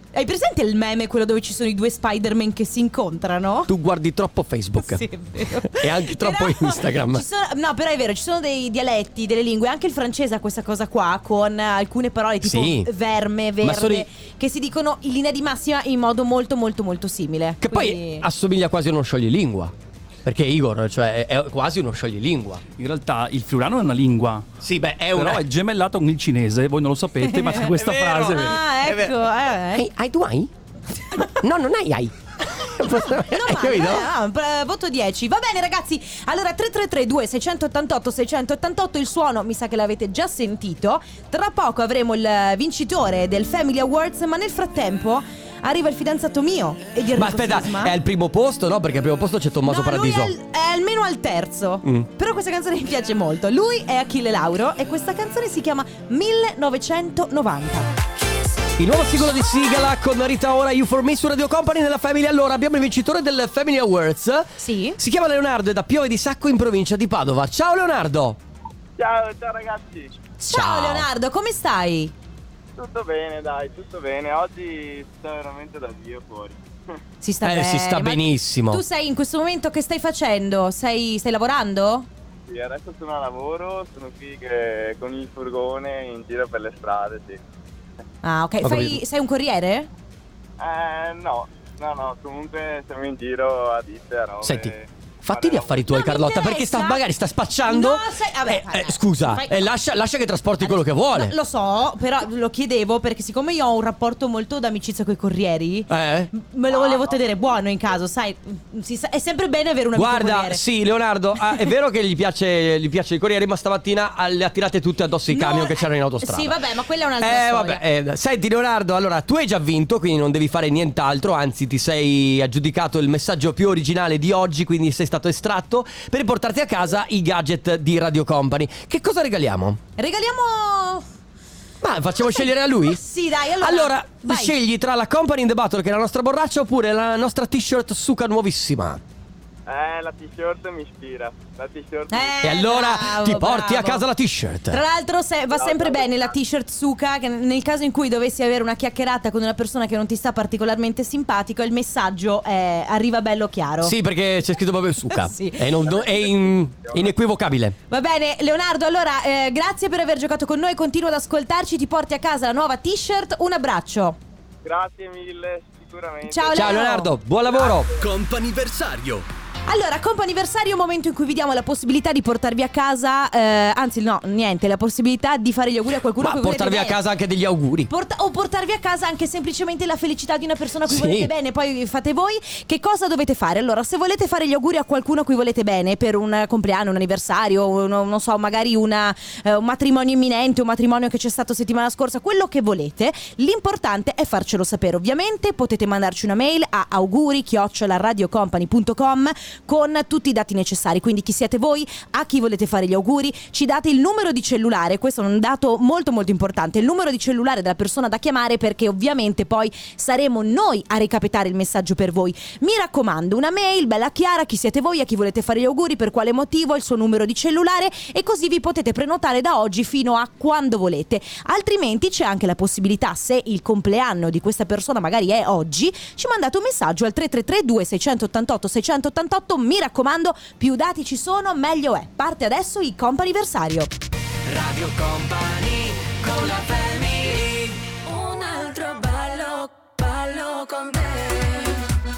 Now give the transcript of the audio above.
Hai presente il meme, quello dove ci sono i due Spider-Man che si incontrano? tu guardi troppo Facebook. Sì, è vero. E anche troppo Però Instagram. ci sono- no, però è vero, ci sono dei dialetti, delle lingue, anche il francese ha questa cosa qua con eh, alcune parole tipo Sì. verme, Ma sono verde, i- che si dicono in linea di massima in modo molto molto molto simile. Che Quindi- poi assomiglia quasi a uno scioglilingua. Perché Igor, cioè, è è quasi uno scioglilingua. In realtà il friulano è una lingua. Sì, beh, è Però è gemellato con il cinese, voi non lo sapete, ma questa È vero. frase Ah, È ecco, eh. Hai, hai tu hai? No, non hai hai. No, Hai ma- Eh, capito? ah, pr- voto 10. Va bene, ragazzi. Allora, 3332 688 688 il suono, mi sa che l'avete già sentito. Tra poco avremo il vincitore del Family Awards, ma nel frattempo arriva il fidanzato mio e di Enrico Ma aspetta, Sisma. è al primo posto, no? Perché al primo posto c'è Tommaso No, lui Paradiso. È, al- è almeno al terzo. Mm. Però questa canzone mi piace molto. Lui è Achille Lauro e questa canzone si chiama 1990. Il nuovo singolo di Sigala con Rita Ora, You For Me su Radio Company nella Family. Allora, abbiamo il vincitore del Family Awards. Sì. Si chiama Leonardo e da Piove di Sacco in provincia di Padova. Ciao Leonardo! Ciao, ciao ragazzi, Ciao, Ciao. Leonardo, come stai? tutto bene dai, tutto bene, oggi sta veramente da Dio fuori. Si sta Eh, bene. si sta ma benissimo. Tu sei in questo momento che stai facendo? Sei, stai lavorando? Sì, adesso sono a lavoro, sono qui che- con il furgone in giro per le strade, sì. Ah, ok. Ho Fai- capito. sei un corriere? Eh, no, no, no, comunque siamo in giro a ditte, a robe. Senti, fatti gli Parliamo- affari tuoi No, mi Carlotta, interessa. perché sta, magari sta spacciando. No, sai- vabbè, Eh, fai- eh, scusa, fai- eh, lascia, lascia che trasporti quello che vuole. No, lo so, però lo chiedevo perché siccome io ho un rapporto molto d'amicizia con i corrieri, Eh? m- me lo volevo tenere buono in caso, sai? m- si sa- è sempre bene avere un amico Guarda, corriere. sì, Leonardo, ah, è vero che gli piace, gli piace il Corriere, ma stamattina ah, le ha tirate tutte addosso i No, camion che eh, c'erano in autostrada. sì, vabbè, ma quella è un'altra Eh, storia. vabbè, eh, senti Leonardo, allora tu hai già vinto, quindi non devi fare nient'altro, anzi ti sei aggiudicato il messaggio più originale di oggi, quindi sei stato estratto per portarti a casa i gadget di Radio Company. Che cosa regaliamo? Regaliamo Ma facciamo scegliere a lui? Ma sì, dai, allora, vai. scegli tra la Company in the Battle che è la nostra borraccia oppure la nostra t-shirt Suka nuovissima. Eh, la t-shirt mi ispira, la t-shirt... mi- Eh, e allora bravo, ti porti bravo. a casa la t-shirt. Tra l'altro se- va No, sempre no, bene la no. t-shirt Suka che nel caso in cui dovessi avere una chiacchierata con una persona che non ti sta particolarmente simpatico il messaggio è- arriva bello chiaro. Sì, perché c'è scritto proprio Suka. Sì. È, non- è in- inequivocabile. Va bene Leonardo, allora eh, grazie per aver giocato con noi, continua ad ascoltarci, ti porti a casa la nuova t-shirt, un abbraccio. Grazie mille, sicuramente. Ciao, Ciao Leonardo, buon Ah, lavoro. Comp'anniversario. Allora, comp'anniversario, momento in cui vi diamo la possibilità di portarvi a casa, eh, anzi no, niente, la possibilità di fare gli auguri a qualcuno Ma che volete portarvi a bene. casa anche degli auguri. Porta- o portarvi a casa anche semplicemente la felicità di una persona a cui Sì. volete bene, poi fate voi. Che cosa dovete fare? Allora, se volete fare gli auguri a qualcuno a cui volete bene per un eh, compleanno, un anniversario, uno- non so, magari una, eh, un matrimonio imminente, un matrimonio che c'è stato settimana scorsa, quello che volete, l'importante è farcelo sapere. Ovviamente potete mandarci una mail a auguri radiocompany.com con tutti i dati necessari. Quindi chi siete voi, a chi volete fare gli auguri, ci date il numero di cellulare, questo è un dato molto molto importante, il numero di cellulare della persona da chiamare perché ovviamente poi saremo noi a recapitare il messaggio per voi. Mi raccomando, una mail bella chiara, chi siete voi, a chi volete fare gli auguri, per quale motivo, il suo numero di cellulare e così vi potete prenotare da oggi fino a quando volete. Altrimenti c'è anche la possibilità, se il compleanno di questa persona magari è oggi, ci mandate un messaggio al 333 688 688. Mi raccomando, più dati ci sono, meglio è. Parte adesso il comp anniversario. Radio Company con la family Un altro ballo, ballo con te